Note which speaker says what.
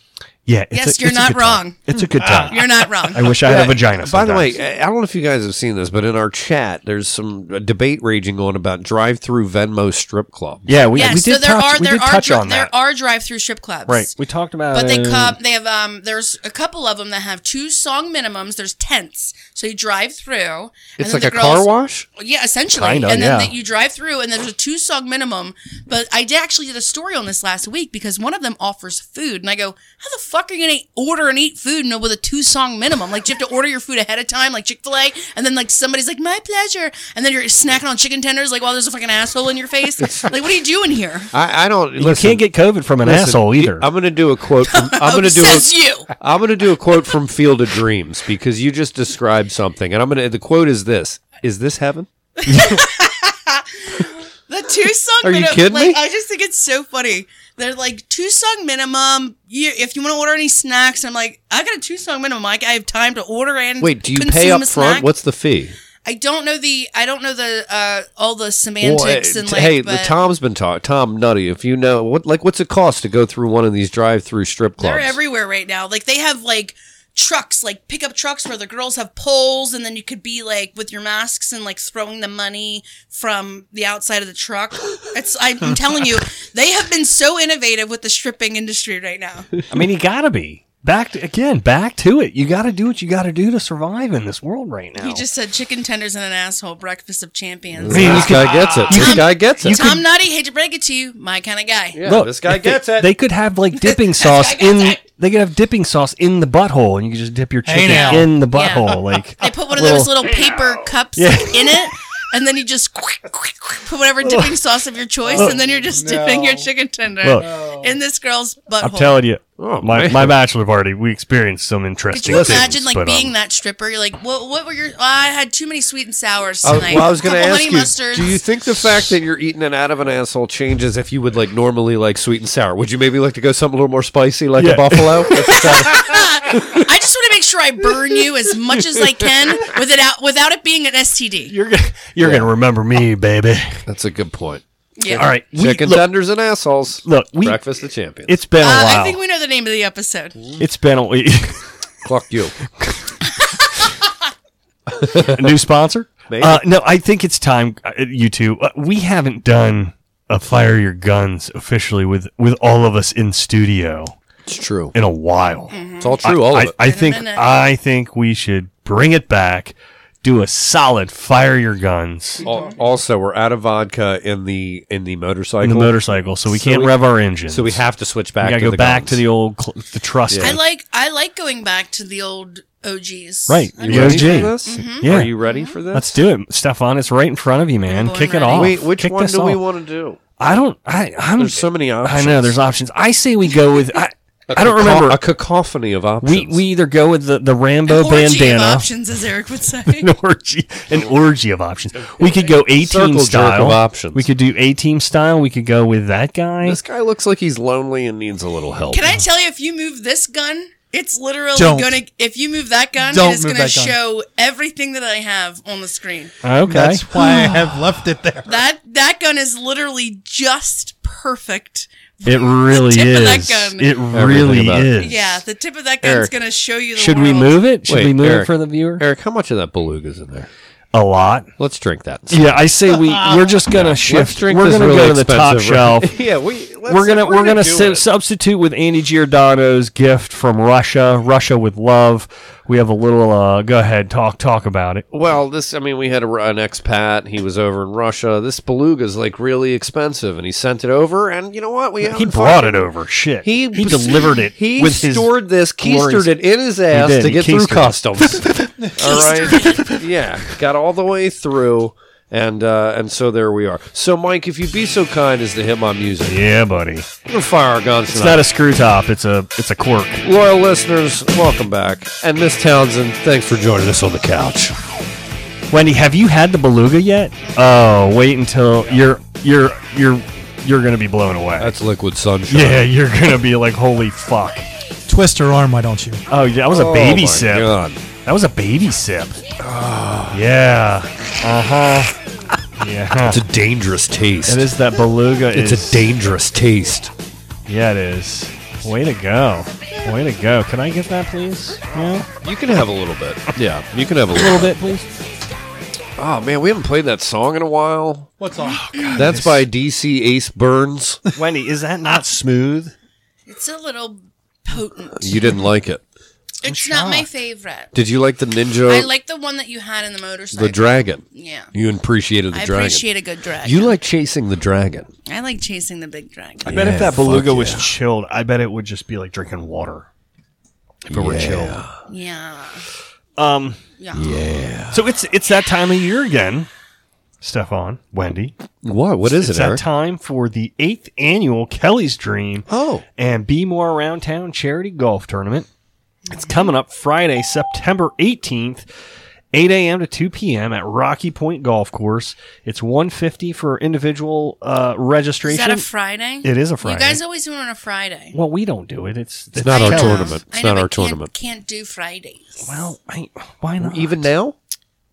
Speaker 1: yeah. it's
Speaker 2: Yes,
Speaker 1: a-
Speaker 2: you're
Speaker 1: it's a
Speaker 2: not
Speaker 1: good time.
Speaker 2: wrong. Ah.
Speaker 1: It's a good time.
Speaker 2: You're not wrong.
Speaker 1: I wish I had a vagina.
Speaker 3: By the way, eh,
Speaker 1: sometimes.
Speaker 3: I I don't know if you guys have seen this, but in our chat, there's some uh, debate raging on about drive-through Venmo strip club.
Speaker 1: yeah, we,
Speaker 2: yes,
Speaker 1: we did
Speaker 2: so there
Speaker 1: touch,
Speaker 2: are
Speaker 1: we
Speaker 2: there
Speaker 1: did
Speaker 2: are
Speaker 1: touch
Speaker 2: dri-
Speaker 1: on that.
Speaker 2: there are drive-through strip clubs.
Speaker 1: right, we talked about.
Speaker 2: But they
Speaker 3: Uh,
Speaker 1: it.
Speaker 2: come. They have um. There's a couple of them that have two song minimums. There's tents, so you drive through.
Speaker 3: It's
Speaker 2: then
Speaker 3: like
Speaker 2: the
Speaker 3: a car
Speaker 2: girls-
Speaker 3: wash.
Speaker 2: Yeah, essentially.
Speaker 1: Kinda,
Speaker 2: and then
Speaker 1: yeah.
Speaker 2: that you drive through, and then there's a two song minimum. But I did actually did a story on this last week because one of them offers food, and I go, "How the fuck fuck are you gonna order and eat food no, with a two song minimum? Like, do you have to order your food ahead of time, like Chick Fil A, and then like somebody's like, "My pleasure," and then you're snacking on chicken tenders, like while there's a fucking asshole in your face. like, what are you doing here?
Speaker 3: I, I don't.
Speaker 1: You can't get COVID from an asshole either.
Speaker 3: I'm gonna do a quote. From, I'm gonna do.
Speaker 2: Says
Speaker 3: A,
Speaker 2: you.
Speaker 3: I'm gonna do a quote from Field of Dreams because you just described something, and I'm gonna. The quote is this: Is this heaven?
Speaker 2: The two song.
Speaker 3: Are you
Speaker 2: minimum,
Speaker 3: kidding
Speaker 2: like,
Speaker 3: me?
Speaker 2: I just think it's so funny. They're like two song minimum. You, if you want to order any snacks, I'm like, I got a two song minimum. Like, I have time to order and
Speaker 3: Wait, do you
Speaker 2: consume
Speaker 3: pay
Speaker 2: a
Speaker 3: up front?
Speaker 2: snack.
Speaker 3: What's the fee?
Speaker 2: I don't know the I don't know the uh, all the
Speaker 3: Well,
Speaker 2: semantics
Speaker 3: eh,
Speaker 2: and
Speaker 3: t-
Speaker 2: like.
Speaker 3: hey,
Speaker 2: but
Speaker 3: Tom's been talking. Tom Nutty, if you know what, like, what's it cost to go through one of these drive-through strip clubs?
Speaker 2: they're everywhere right now. Like they have like trucks, like pickup trucks where the girls have poles, and then you could be like with your masks and like throwing the money from the outside of the truck. It's I'm telling you, they have been so innovative with the stripping industry right now.
Speaker 1: I mean, you gotta be back to, again. Back to it. You gotta do what you gotta do to survive in this world right now.
Speaker 2: He just said chicken tenders and an asshole breakfast of champions.
Speaker 1: mean, you
Speaker 3: this guy gets it. This guy gets it.
Speaker 2: Tom Nutty, hate to break it to you, my kind of guy.
Speaker 3: Yeah, this guy
Speaker 1: if they-
Speaker 3: gets it.
Speaker 1: They could have like dipping sauce in. They could have dipping sauce in the butthole, and you could just dip your chicken
Speaker 4: now.
Speaker 1: in the butthole. Like
Speaker 2: They put one of those little paper cups like, in it, and then you just quick, quick, quick, put whatever dipping sauce of your choice, and then you're just dipping your chicken tender
Speaker 1: Look.
Speaker 2: in this girl's butthole.
Speaker 1: I'm telling you,
Speaker 3: Oh,
Speaker 1: my,
Speaker 3: man.
Speaker 1: my bachelor party, we experienced some
Speaker 2: Could
Speaker 1: interesting.
Speaker 2: you
Speaker 1: things,
Speaker 2: imagine like
Speaker 1: but,
Speaker 2: being
Speaker 1: um,
Speaker 2: that stripper? You're like, what? What were your? I had too many sweet and sours
Speaker 3: I,
Speaker 2: tonight.
Speaker 3: well, I was going to
Speaker 2: Couple
Speaker 3: ask
Speaker 2: honey
Speaker 3: you:
Speaker 2: mustards.
Speaker 3: Do you think the fact that you're eating it out of an asshole changes if you would like normally like sweet and sour? Would you maybe like to go something a little more spicy, like
Speaker 1: Yeah.
Speaker 3: a buffalo? That's kinda-
Speaker 2: I just want to make sure I burn you as much as I can without without it being an STD.
Speaker 1: You're gonna, you're gonna remember me, baby.
Speaker 3: That's a good point.
Speaker 2: Yeah.
Speaker 1: All right, we-
Speaker 3: Chicken
Speaker 1: look,
Speaker 3: tenders and assholes.
Speaker 1: Look, we-
Speaker 3: breakfast of champions.
Speaker 1: it's been a
Speaker 2: Uh,
Speaker 1: while.
Speaker 2: I think we know the name of the episode.
Speaker 1: it's been a.
Speaker 3: Fuck you.
Speaker 1: a new sponsor?
Speaker 3: Maybe.
Speaker 1: Uh, no, I think it's time, uh, you two. Uh, we haven't done a fire your guns officially with with all of us in studio
Speaker 3: It's true.
Speaker 1: in a while.
Speaker 3: It's all true. all
Speaker 1: I,
Speaker 3: of it.
Speaker 1: I think
Speaker 2: Mm-hmm. minute.
Speaker 1: I think we should bring it back. Do a solid fire your guns
Speaker 3: Al- also, we're out of vodka in the in the motorcycle.
Speaker 1: in the motorcycle, so we
Speaker 3: So
Speaker 1: can't
Speaker 3: we-
Speaker 1: rev our engines.
Speaker 3: So we have to switch
Speaker 1: we
Speaker 3: back.
Speaker 1: gotta
Speaker 3: to
Speaker 1: go
Speaker 3: the
Speaker 1: back
Speaker 3: guns.
Speaker 1: to the old cl- the trust.
Speaker 3: Yeah.
Speaker 2: I like I like going back to the old OGs.
Speaker 1: Right.
Speaker 2: I
Speaker 3: You
Speaker 2: mean,
Speaker 1: Yeah.
Speaker 3: ready
Speaker 1: OG.
Speaker 3: for this?
Speaker 1: Mm-hmm. Yeah.
Speaker 3: Are you ready for this?
Speaker 1: Let's do it, Stefan. It's right in front of you, man.
Speaker 2: Born
Speaker 1: Kick it
Speaker 2: ready.
Speaker 1: off.
Speaker 3: Wait, which
Speaker 1: Kick
Speaker 3: one
Speaker 1: this
Speaker 3: do we
Speaker 1: off.
Speaker 3: want to do?
Speaker 1: I don't. I, I'm.
Speaker 3: There's so many
Speaker 1: I
Speaker 3: options.
Speaker 1: know there's options. I say we go with. I, I don't
Speaker 3: Caco-
Speaker 1: remember.
Speaker 3: a cacophony of
Speaker 1: We
Speaker 3: options.
Speaker 1: we either go with the, the
Speaker 2: an
Speaker 1: Rambo
Speaker 2: orgy of
Speaker 1: bandana,
Speaker 2: options, as Eric would say.
Speaker 1: an orgy, an orgy of options. We could go eighteen
Speaker 3: Circle jerk
Speaker 1: style
Speaker 3: of options.
Speaker 1: We could do A team style. We could go with that guy.
Speaker 3: This guy looks like he's lonely and needs a little help.
Speaker 2: Can I tell you if you move this gun, it's literally
Speaker 4: Don't.
Speaker 2: gonna if you move that gun,
Speaker 4: Don't
Speaker 2: it's
Speaker 4: move
Speaker 2: gonna
Speaker 4: that gun.
Speaker 2: show everything that I have on the screen.
Speaker 1: Okay,
Speaker 4: That's why I have left it there.
Speaker 2: That that gun is literally just perfect.
Speaker 1: it really
Speaker 2: Tip of that
Speaker 1: is.
Speaker 2: gun.
Speaker 1: It really
Speaker 3: about it.
Speaker 1: is.
Speaker 2: Yeah, the tip of that gun's
Speaker 3: Eric,
Speaker 2: gonna show you the
Speaker 1: Should we
Speaker 2: world.
Speaker 1: move it? Should
Speaker 3: Wait,
Speaker 1: we move it
Speaker 3: Eric.
Speaker 1: for the viewer?
Speaker 3: Eric, how much of that beluga's in there?
Speaker 1: A lot.
Speaker 3: Let's drink that.
Speaker 1: Yeah, I say we we're just gonna
Speaker 3: Let's
Speaker 1: shift. We're
Speaker 3: drink
Speaker 1: gonna
Speaker 3: this really
Speaker 1: go to the top
Speaker 3: expensive-
Speaker 1: shelf.
Speaker 3: yeah, we let's,
Speaker 1: we're gonna we're, gonna,
Speaker 3: do
Speaker 1: su-
Speaker 3: it.
Speaker 1: substitute with Andy Giordano's gift from Russia. Russia with love. We have a little. Uh, go ahead, talk talk about it.
Speaker 3: Well, this I mean, we had a, an expat. He was over in Russia. This beluga's like really expensive, and he sent it over. And you know what? We
Speaker 1: He
Speaker 3: haven't
Speaker 1: brought
Speaker 3: fucking-
Speaker 1: it over. Shit.
Speaker 3: He,
Speaker 1: he delivered it.
Speaker 3: He
Speaker 1: with his
Speaker 3: stored this,
Speaker 1: glorious-
Speaker 3: keistered it in his ass
Speaker 1: did,
Speaker 3: to
Speaker 1: he
Speaker 3: get through
Speaker 1: keistered
Speaker 3: customs. all right, yeah, got all the way through, and uh, and so there we are. So, Mike, if you'd be so kind as to hit my music,
Speaker 1: Yeah, buddy. It's
Speaker 3: we're gonna fire our guns tonight.
Speaker 1: not a screw top. It's a it's a quirk.
Speaker 3: Loyal listeners, welcome back, and Miss Townsend, thanks for joining us on the couch.
Speaker 1: Wendy, have you had the beluga yet? Oh, wait until you're you're you're you're gonna be blown away.
Speaker 3: That's liquid sunshine.
Speaker 1: yeah, you're gonna be like, holy fuck.
Speaker 4: Twist her arm, why don't you?
Speaker 1: Oh, yeah, that was a baby sip.
Speaker 3: God. Ah.
Speaker 1: That was a baby sip. Yeah. Uh huh. Yeah.
Speaker 3: It's a dangerous taste.
Speaker 1: It is that beluga.
Speaker 3: It's
Speaker 1: is-
Speaker 3: a dangerous taste.
Speaker 1: Yeah, it is. Way to go. Way to go. Can I get that, please? Yeah.
Speaker 3: You can have a little bit. Yeah, you can have a
Speaker 1: A
Speaker 3: little.
Speaker 1: little bit, please.
Speaker 3: Oh man, we haven't played that song in a while.
Speaker 4: What's on?
Speaker 3: That's by DC Ace Burns.
Speaker 1: Wendy, is that not smooth?
Speaker 2: It's a little potent.
Speaker 3: You didn't like it.
Speaker 2: It's not my favorite.
Speaker 3: Did you like the
Speaker 2: I
Speaker 3: Ninja,
Speaker 2: like the one that you had in the motorcycle.
Speaker 3: the Dragon?
Speaker 2: Yeah.
Speaker 3: You appreciated the
Speaker 2: I
Speaker 3: dragon.
Speaker 2: appreciate a good dragon.
Speaker 3: you like chasing the dragon.
Speaker 2: I like chasing the big dragon.
Speaker 1: I bet
Speaker 3: Yeah,
Speaker 1: if that
Speaker 3: fuck
Speaker 1: beluga
Speaker 3: yeah.
Speaker 1: was chilled, I bet it would just be like drinking water.
Speaker 3: if it were chill.
Speaker 2: Yeah.
Speaker 1: Um,
Speaker 2: Yeah.
Speaker 1: so it's it's that time of year again, Stefan, Wendy.
Speaker 3: What? What is
Speaker 1: it's
Speaker 3: it,
Speaker 1: that
Speaker 3: Eric?
Speaker 1: time for the eighth annual Kelly's Dream
Speaker 3: oh,
Speaker 1: and Be More Around Town charity golf tournament. It's coming up Friday, September 18th, 8 a.m. to 2 p.m. at Rocky Point Golf Course. It's 150 for individual uh,
Speaker 2: Is
Speaker 1: registration.
Speaker 2: that a Friday?
Speaker 1: It is a Friday.
Speaker 2: You guys always do it on a Friday.
Speaker 1: well, we don't do it. It's,
Speaker 3: it's not our
Speaker 2: I know.
Speaker 3: tournament.
Speaker 2: I
Speaker 3: It's
Speaker 2: know,
Speaker 3: not
Speaker 2: but
Speaker 3: our
Speaker 2: can't-
Speaker 3: tournament.
Speaker 2: Can't do Fridays.
Speaker 1: Well, I, why not?
Speaker 3: Even now?